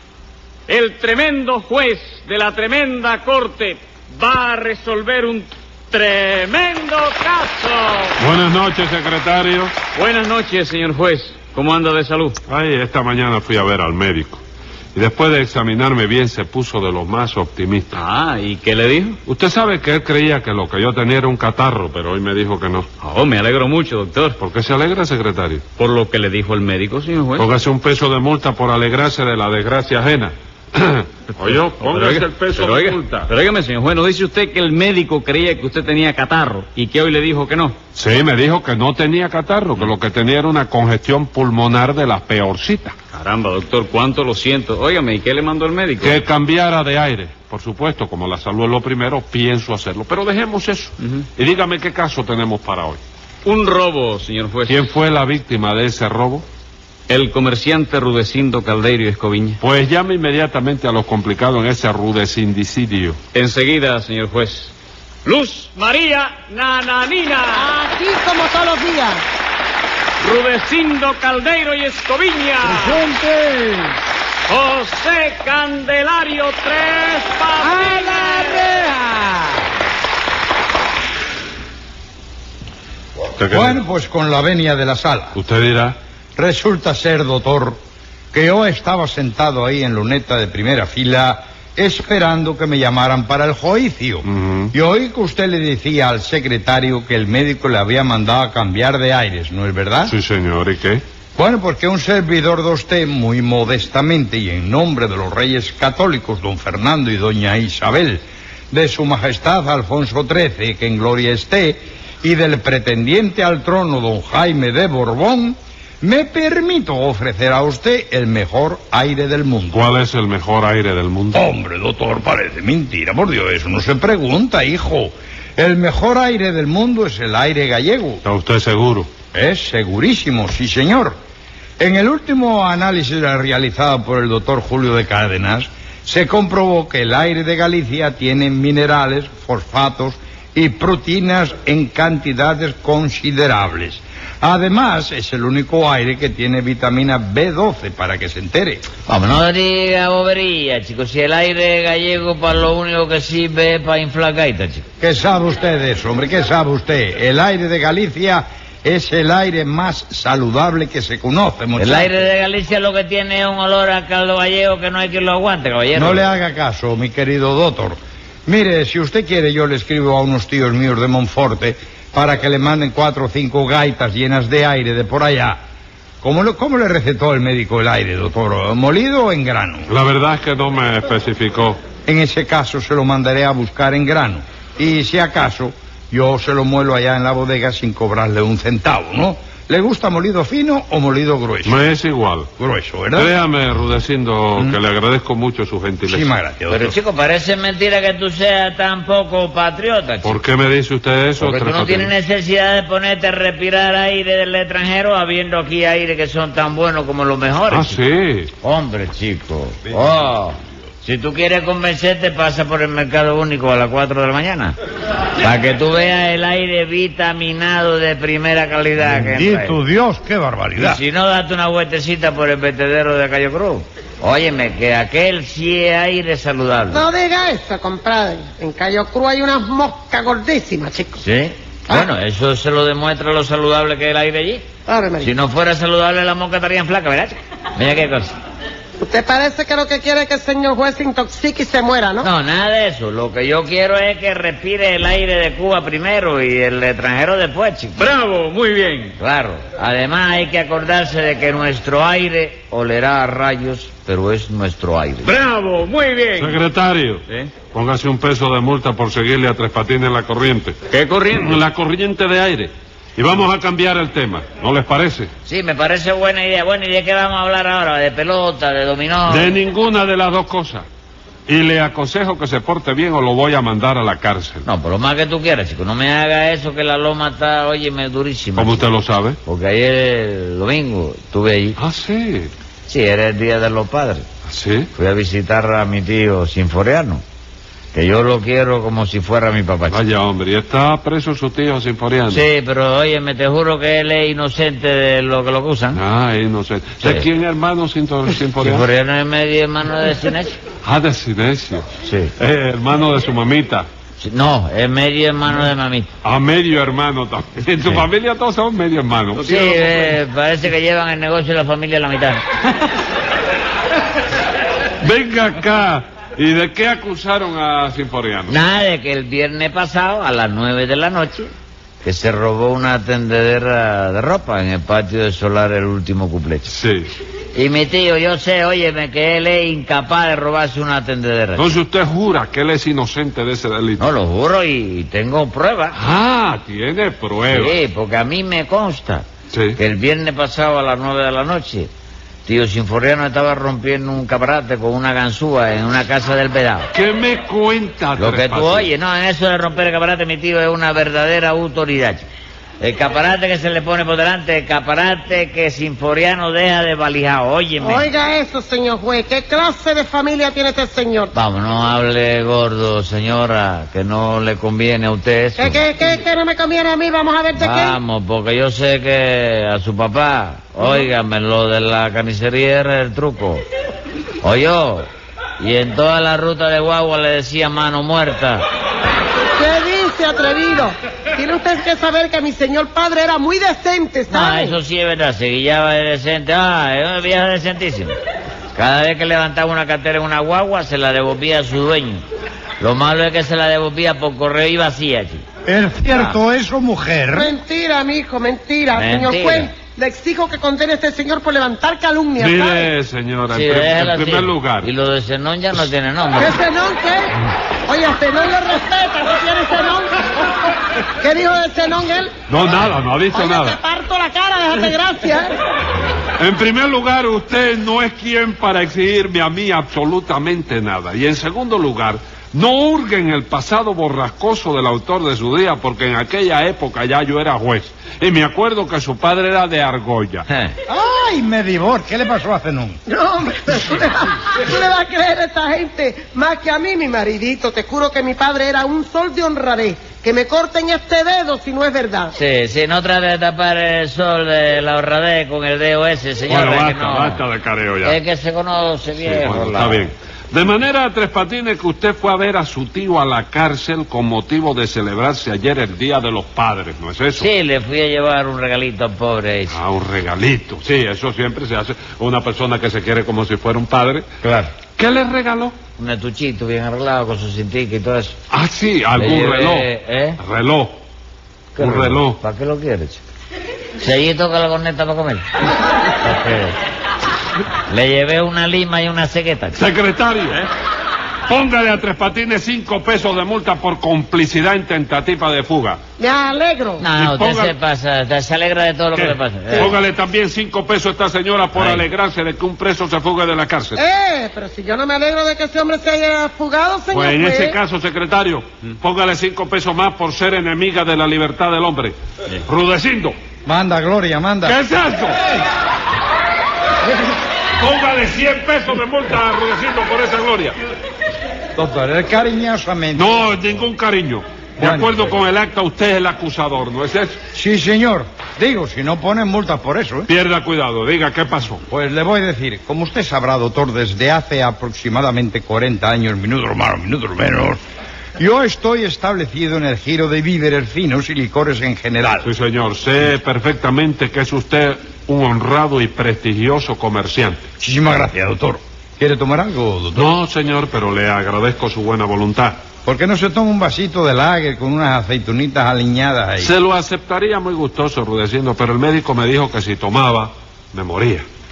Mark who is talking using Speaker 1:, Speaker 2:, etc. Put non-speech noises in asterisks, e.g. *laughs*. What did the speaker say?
Speaker 1: El tremendo juez de la tremenda corte va a resolver un tremendo caso.
Speaker 2: Buenas noches, secretario.
Speaker 1: Buenas noches, señor juez. ¿Cómo anda de salud?
Speaker 2: Ay, esta mañana fui a ver al médico. Y después de examinarme bien, se puso de los más optimistas.
Speaker 1: Ah, ¿y qué le dijo?
Speaker 2: Usted sabe que él creía que lo que yo tenía era un catarro, pero hoy me dijo que no.
Speaker 1: Oh, me alegro mucho, doctor.
Speaker 2: ¿Por qué se alegra, secretario?
Speaker 1: Por lo que le dijo el médico, señor juez.
Speaker 2: Póngase un peso de multa por alegrarse de la
Speaker 1: *coughs*
Speaker 2: desgracia ajena. Oye,
Speaker 1: Pero
Speaker 2: póngase
Speaker 1: oiga,
Speaker 2: el peso
Speaker 1: pero
Speaker 2: de
Speaker 1: oiga,
Speaker 2: multa.
Speaker 1: Pero óigame, señor juez, ¿no dice usted que el médico creía que usted tenía catarro y que hoy le dijo que no?
Speaker 2: Sí, me dijo que no tenía catarro, que lo que tenía era una congestión pulmonar de las peorcitas.
Speaker 1: Caramba, doctor, cuánto lo siento. Óigame, ¿y qué le mandó el médico?
Speaker 2: Que cambiara de aire. Por supuesto, como la salud es lo primero, pienso hacerlo. Pero dejemos eso.
Speaker 1: Ujú.
Speaker 2: Y dígame qué caso tenemos para hoy.
Speaker 1: Un robo, señor juez.
Speaker 2: ¿Quién fue la víctima de ese robo?
Speaker 1: El comerciante Rudecindo Caldeiro y Escoviña.
Speaker 2: Pues llame inmediatamente a los complicados en ese rudecindicidio.
Speaker 1: Enseguida, señor juez. Luz María Nananina,
Speaker 3: Aquí como todos los días.
Speaker 1: Rudecindo Caldeiro y Escoviña,
Speaker 3: ¡Gente!
Speaker 1: José Candelario Tres
Speaker 3: ¡A la
Speaker 1: Patines.
Speaker 3: reja!
Speaker 4: Bueno, pues con la venia de la sala.
Speaker 2: Usted dirá,
Speaker 4: Resulta ser, doctor, que yo estaba sentado ahí en luneta de primera fila esperando que me llamaran para el juicio.
Speaker 2: Ujú.
Speaker 4: Y oí que usted le decía al secretario que el médico le había mandado a cambiar de aires, ¿no es verdad?
Speaker 2: sí señor, ¿y qué?
Speaker 4: Bueno, porque un servidor de usted, muy modestamente y en nombre de los reyes católicos, don Fernando y doña Isabel, de su majestad Alfonso XIII, que en gloria esté, y del pretendiente al trono don Jaime de Borbón, me permito ofrecer a usted el mejor aire del mundo.
Speaker 2: ¿Cuál es el mejor aire del mundo?
Speaker 4: Hombre, doctor, parece mentira, por Dios, eso no se pregunta, hijo. El mejor aire del mundo es el aire gallego.
Speaker 2: ¿Está usted seguro?
Speaker 4: Es segurísimo, sí señor. En el último análisis realizado por el doctor Julio de Cárdenas, se comprobó que el aire de Galicia tiene minerales, fosfatos y proteínas en cantidades considerables. Además, es el único aire que tiene vitamina B12, para que se entere.
Speaker 5: Vamos, no diga bobería, chicos. Si el aire gallego para lo único que sirve es para inflar gaita, chicos.
Speaker 4: ¿Qué sabe usted de eso, hombre? ¿Qué sabe usted? El aire de Galicia es el aire más saludable que se conoce, muchachos.
Speaker 5: El aire de Galicia lo que tiene es un olor a caldo gallego que no hay quien lo aguante, caballero.
Speaker 4: No le haga caso, mi querido doctor. Mire, si usted quiere, yo le escribo a unos tíos míos de Monforte para que le manden cuatro o cinco gaitas llenas de aire de por allá. ¿Cómo, lo- cómo le recetó el médico el aire, doctor? ¿Molido o en grano?
Speaker 2: La verdad es que no me especificó.
Speaker 4: En ese caso se lo mandaré a buscar en grano. Y si acaso, yo se lo muelo allá en la bodega sin cobrarle un centavo, ¿no? ¿Le gusta molido fino o molido grueso?
Speaker 2: Me es igual.
Speaker 4: Grueso, ¿verdad?
Speaker 2: Créame, Rudecindo, que le agradezco mucho su gentileza.
Speaker 4: Muchísimas gracias,
Speaker 5: Pero,
Speaker 4: doctor.
Speaker 5: chico, parece mentira que tú seas tan poco patriota, chico.
Speaker 2: ¿Por qué me dice usted eso?
Speaker 5: Porque tú
Speaker 2: Tres
Speaker 5: no tienes
Speaker 2: Patines?
Speaker 5: necesidad de ponerte a respirar aire del extranjero habiendo aquí aire que son tan buenos como los mejores.
Speaker 2: Ah,
Speaker 5: chico.
Speaker 2: sí.
Speaker 5: Hombre, chico. Oh, si tú quieres convencerte, pasa por el mercado único a las 4 de la mañana. Para que tú veas el aire vitaminado de primera calidad que
Speaker 4: Bendito
Speaker 5: entra ahí.
Speaker 4: Dios, qué
Speaker 5: Y
Speaker 4: barbaridad.
Speaker 5: si no, date una vueltecita por el vertedero de Cayo Cruz. Óyeme, que aquel sí es aire saludable.
Speaker 3: No diga eso, compadre. En Cayo Cruz hay unas moscas gordísimas, chicos.
Speaker 5: ¿Sí?
Speaker 3: Ah.
Speaker 5: Bueno, eso se lo demuestra lo saludable que es el aire allí.
Speaker 3: Ave María.
Speaker 5: Si no fuera saludable, la mosca estaría en flaca, ¿verdad? Mira qué cosa.
Speaker 3: Usted parece que lo que quiere es que el señor juez se intoxique y se muera, ¿no?
Speaker 5: No, nada de eso. Lo que yo quiero es que respire el aire de Cuba primero y el extranjero después, chico.
Speaker 1: Bravo, muy bien.
Speaker 5: Claro. Además hay que acordarse de que nuestro aire olerá a rayos, pero es nuestro aire.
Speaker 1: Bravo, muy bien.
Speaker 2: Secretario,
Speaker 1: ¿Eh?
Speaker 2: póngase un peso de multa por seguirle a Tres Patines la corriente.
Speaker 1: ¿Qué corriente?
Speaker 2: La corriente de aire. Y vamos a cambiar el tema. ¿No les parece?
Speaker 5: Sí, me parece buena idea. Bueno, ¿y de qué vamos a hablar ahora? ¿De pelota? ¿De dominó?
Speaker 2: De ninguna de las dos cosas. Y le aconsejo que se porte bien o lo voy a mandar a la cárcel.
Speaker 5: No, por lo más que tú quieras, chico. No me haga eso que la loma está, óyeme, durísima.
Speaker 2: ¿Cómo
Speaker 5: chico.
Speaker 2: usted lo sabe?
Speaker 5: Porque ayer, el domingo, estuve allí.
Speaker 2: Ah, sí. Ah,
Speaker 5: Sí, era el Día de los Padres.
Speaker 2: ¿Sí?
Speaker 5: Fui a visitar a mi tío Sinforiano. Que yo lo quiero como si fuera mi papá. chico.
Speaker 2: Vaya hombre, ¿y está preso su tío Sinforiano?
Speaker 5: Sí, pero óyeme, te juro que él es inocente de lo que lo acusan.
Speaker 2: Ah, no sé. ¿De
Speaker 5: Sí.
Speaker 2: quién hermano
Speaker 5: *laughs*
Speaker 2: Sinto- Sinforiano?
Speaker 5: Sinforiano es medio hermano de Sinechi.
Speaker 2: Ah, de Sinesio.
Speaker 5: Sí.
Speaker 2: Eh, hermano de su mamita.
Speaker 5: Sí, No, es medio hermano de mamita.
Speaker 2: A medio hermano también. En su
Speaker 5: Sí.
Speaker 2: familia todos son medio hermanos.
Speaker 5: Sí, eh, parece que llevan el negocio y la familia a la mitad.
Speaker 2: Venga acá. ¿Y de qué acusaron a Sinforiano?
Speaker 5: Nada de que el viernes pasado, a las nueve de la noche, que se robó una tendedera de ropa en el patio de solar el último cuplecho.
Speaker 2: Sí.
Speaker 5: Y mi tío, yo sé, óyeme, que él es incapaz de robarse una tendedera.
Speaker 2: Entonces usted jura que él es inocente de ese delito.
Speaker 5: No, lo juro y tengo pruebas.
Speaker 2: Ah, tiene pruebas.
Speaker 5: Sí, porque a mí me consta
Speaker 2: Sí.
Speaker 5: que el viernes pasado a las nueve de la noche, tío Sinforiano estaba rompiendo un caparate con una ganzúa en una casa del Vedado.
Speaker 2: ¿Qué me cuenta?
Speaker 5: Lo
Speaker 2: Tres
Speaker 5: que tú
Speaker 2: Patines?
Speaker 5: oyes, no, en eso de romper el caparate, mi tío, es una verdadera autoridad. chico. El caparate que se le pone por delante, el caparate que Sinforiano deja de valija, óyeme.
Speaker 3: Oiga eso, señor juez. ¿Qué clase de familia tiene este señor?
Speaker 5: Vamos, no hable gordo, señora, que no le conviene a usted eso.
Speaker 3: ¿Qué, qué, qué, qué no me conviene a mí? Vamos a ver de qué.
Speaker 5: Vamos, porque yo sé que a su papá, óigame, lo de la carnicería era el truco. O yo, y en toda la ruta de guagua le decía mano muerta.
Speaker 3: ¿Qué dice, atrevido? Tiene usted que saber que mi señor padre era muy decente,
Speaker 5: Ah,
Speaker 3: ¿sabe?
Speaker 5: eso sí es verdad, se guillaba de decente. Ah, era una vieja decentísima. Cada vez que levantaba una cartera en una guagua, se la devolvía a su dueño. Lo malo es que se la devolvía por correo y vacía, chico.
Speaker 4: ¿Es cierto eso, mujer?
Speaker 3: Mentira, mijo, mentira. Señor
Speaker 5: Mentira.
Speaker 3: juez, le exijo que condene a este señor por levantar calumnia, ¿sabe?
Speaker 2: Mire, señora,
Speaker 5: Sí,
Speaker 2: en, prim- en
Speaker 5: déjala así.
Speaker 2: primer lugar.
Speaker 5: Y lo de Zenón ya no tiene
Speaker 2: *laughs*
Speaker 5: nombre. *laughs*
Speaker 3: ¿Qué Zenón, qué? este Oye, a Zenón le respeta, ¿no tiene Zenón? ¿Qué dijo de Zenón él?
Speaker 2: No, nada, no ha dicho
Speaker 3: Oye, te
Speaker 2: nada.
Speaker 3: parto la cara, déjate gracia, ¿eh?
Speaker 2: En primer lugar, usted no es quien para exigirme a mí absolutamente nada. Y en segundo lugar, no hurguen el pasado borrascoso del autor de su día, porque en aquella época ya yo era juez. Y me acuerdo que su padre era de Argolla.
Speaker 5: Eh,
Speaker 4: Ay, me divor, ¿qué le pasó a Zenón?
Speaker 3: No, hombre, tú le, vas, tú le vas a creer a esta gente más que a mí, mi maridito. Te juro que mi padre era un sol de honradez. Que me corten este dedo si no es verdad.
Speaker 5: Sí, sí, no trate de tapar el sol de la horradez con el dedo ese, señor.
Speaker 2: Bueno,
Speaker 5: es que
Speaker 2: basta,
Speaker 5: no.
Speaker 2: basta de careo ya.
Speaker 5: Es que se conoce
Speaker 2: Sí,
Speaker 5: bien.
Speaker 2: bueno, está bien. De manera, Tres Patines, que usted fue a ver a su tío a la cárcel con motivo de celebrarse ayer el Día de los Padres, ¿no es eso?
Speaker 5: Sí, le fui a llevar un regalito al pobre ese.
Speaker 2: Ah, un regalito. Sí, eso siempre se hace a una persona que se quiere como si fuera un padre.
Speaker 4: Claro.
Speaker 2: ¿Qué le regaló?
Speaker 5: Un estuchito bien arreglado con su cintica y todo eso.
Speaker 2: Ah, sí, algún
Speaker 5: Le llevé,
Speaker 2: reloj.
Speaker 5: ¿eh?
Speaker 2: Reloj.
Speaker 5: ¿Qué
Speaker 2: Un reloj.
Speaker 5: ¿Para qué lo quieres, chico? Si allí toca la corneta para
Speaker 2: *laughs*
Speaker 5: comer. Le llevé una lima y una cegueta. chico.
Speaker 2: Secretario, ¿eh? póngale a Tres Patines cinco pesos de multa por complicidad en tentativa de fuga.
Speaker 3: Me alegro.
Speaker 5: No, no,
Speaker 2: Y
Speaker 5: usted
Speaker 2: ponga-
Speaker 5: se pasa, usted se alegra de todo lo que
Speaker 2: ¿Qué?
Speaker 5: le pasa. Eh,
Speaker 2: Póngale también cinco pesos a esta señora por
Speaker 5: Ay.
Speaker 2: alegrarse de que un preso se fuga de la cárcel.
Speaker 3: Eh, pero si yo no me alegro de que ese hombre se haya fugado, señor
Speaker 2: Pues en
Speaker 3: juez.
Speaker 2: ese caso, secretario, póngale cinco pesos más por ser enemiga de la libertad del hombre. Rudecindo.
Speaker 4: Manda, Gloria, manda.
Speaker 2: ¿Qué es eso? Póngale 100 pesos de multa a Rudecindo por esa gloria.
Speaker 4: Doctor, él cariñosamente.
Speaker 2: No, ningún cariño. De
Speaker 4: Bueno,
Speaker 2: acuerdo
Speaker 4: pues.
Speaker 2: con el acta, usted es el acusador, ¿no es eso?
Speaker 4: Sí, señor. Digo, si no ponen multas por eso, ¿eh?
Speaker 2: Pierda cuidado, diga qué pasó.
Speaker 4: Pues le voy a decir, como usted sabrá, doctor, desde hace aproximadamente 40 años, minutos más, minutos menos, yo estoy establecido en el giro de víveres finos y licores en general.
Speaker 2: Sí, señor, sé perfectamente que es usted un honrado y prestigioso comerciante.
Speaker 4: Muchísimas gracias, doctor. ¿Quiere tomar algo, doctor?
Speaker 2: No, señor, pero le agradezco su buena voluntad.
Speaker 4: ¿Por qué no se toma un vasito de lager con unas aceitunitas aliñadas ahí?
Speaker 2: Se lo aceptaría muy gustoso, Rudecindo, pero el médico me dijo que si tomaba, me moría.